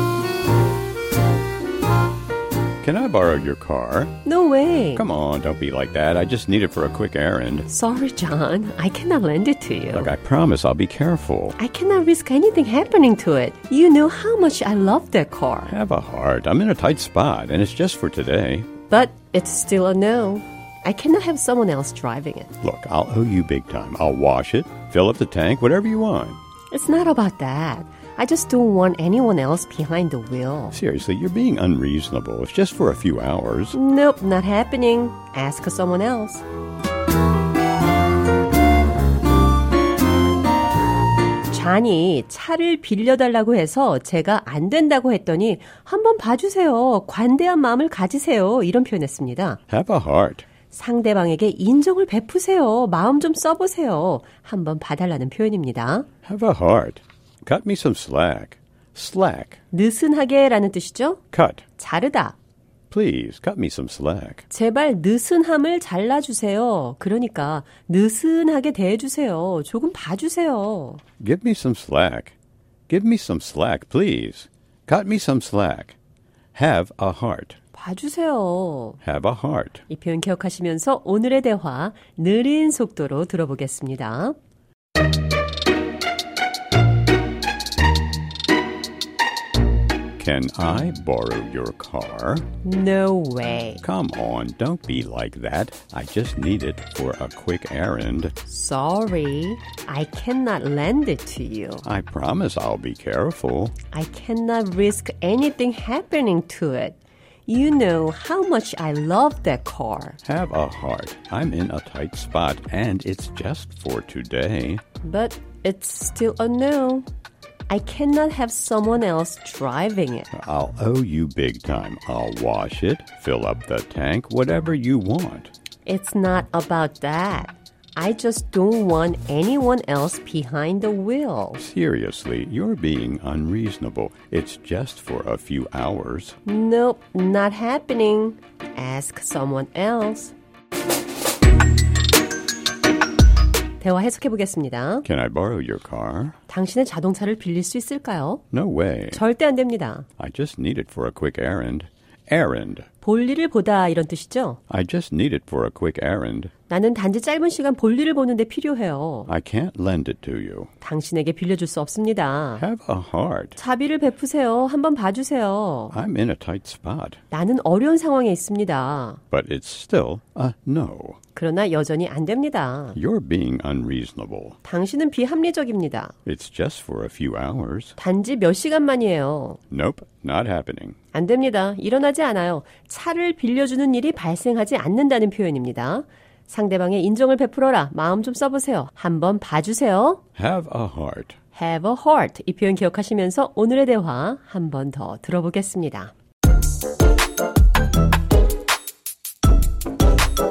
Can I borrow your car? No way. 네, Come on, don't be like that. I just need it for a quick errand. Sorry, John. I cannot lend it to you. Look, I promise I'll be careful. I cannot risk anything happening to it. You know how much I love that car. Have a heart. I'm in a tight spot, and it's just for today. But it's still a no. I cannot have someone else driving it. Look, I'll owe you big time. I'll wash it, fill up the tank, whatever you want. It's not about that. I just don't want anyone else behind the wheel. Seriously, you're being unreasonable. It's just for a few hours. Nope, not happening. Ask someone else. 잔이 차를 빌려달라고 해서 제가 안 된다고 했더니 한번 봐주세요. 관대한 마음을 가지세요. 이런 표현했습니다. Have a heart. 상대방에게 인정을 베푸세요. 마음 좀 써보세요. 한번 봐달라는 표현입니다. Have a heart. Cut me some slack. Slack. 느슨하게라는 뜻이죠. Cut. 자르다. Please, cut me some slack. 제발 느슨함을 잘라주세요. 그러니까 느슨하게 대해주세요. 조금 봐주세요. Give me some slack. Give me some slack, please. Cut me some slack. Have a heart. 봐주세요. Have a heart. 이 표현 기억하시면서 오늘의 대화 느린 속도로 들어보겠습니다. Can I borrow your car? No way. Come on, don't be like that. I just need it for a quick errand. Sorry. I cannot lend it to you. I promise I'll be careful. I cannot risk anything happening to it. You know how much I love that car. Have a heart. I'm in a tight spot, and it's just for today. But it's still a no. I cannot have someone else driving it. I'll owe you big time. I'll wash it, fill up the tank, whatever you want. It's not about that. I just don't want anyone else behind the wheel. Seriously, you're being unreasonable. It's just for a few hours. Nope, not happening. Ask someone else. 대화 해석해 보겠습니다. Can I borrow your car? 당신의 자동차를 빌릴 수 있을까요? No way. 절대 안 됩니다. I just need it for a quick errand. Errand. 볼일을 보다 이런 뜻이죠. I just need it for a quick errand. 나는 단지 짧은 시간 볼일을 보는데 필요해요. I can't lend it to you. 당신에게 빌려줄 수 없습니다. Have a heart. 자비를 베푸세요. 한번 봐주세요. I'm in a tight spot, 나는 어려운 상황에 있습니다. but it's still a no. 그러나 여전히 안 됩니다. You're being unreasonable. 당신은 비합리적입니다. It's just for a few hours. 단지 몇 시간만이에요. Nope, not happening. 안 됩니다. 일어나지 않아요. 차를 빌려주는 일이 발생하지 않는다는 표현입니다. 상대방의 인정을 베풀어라. 마음 좀 써보세요. 한번 봐주세요. Have a heart. Have a heart. 이 표현 기억하시면서 오늘의 대화 한 번 더 들어보겠습니다.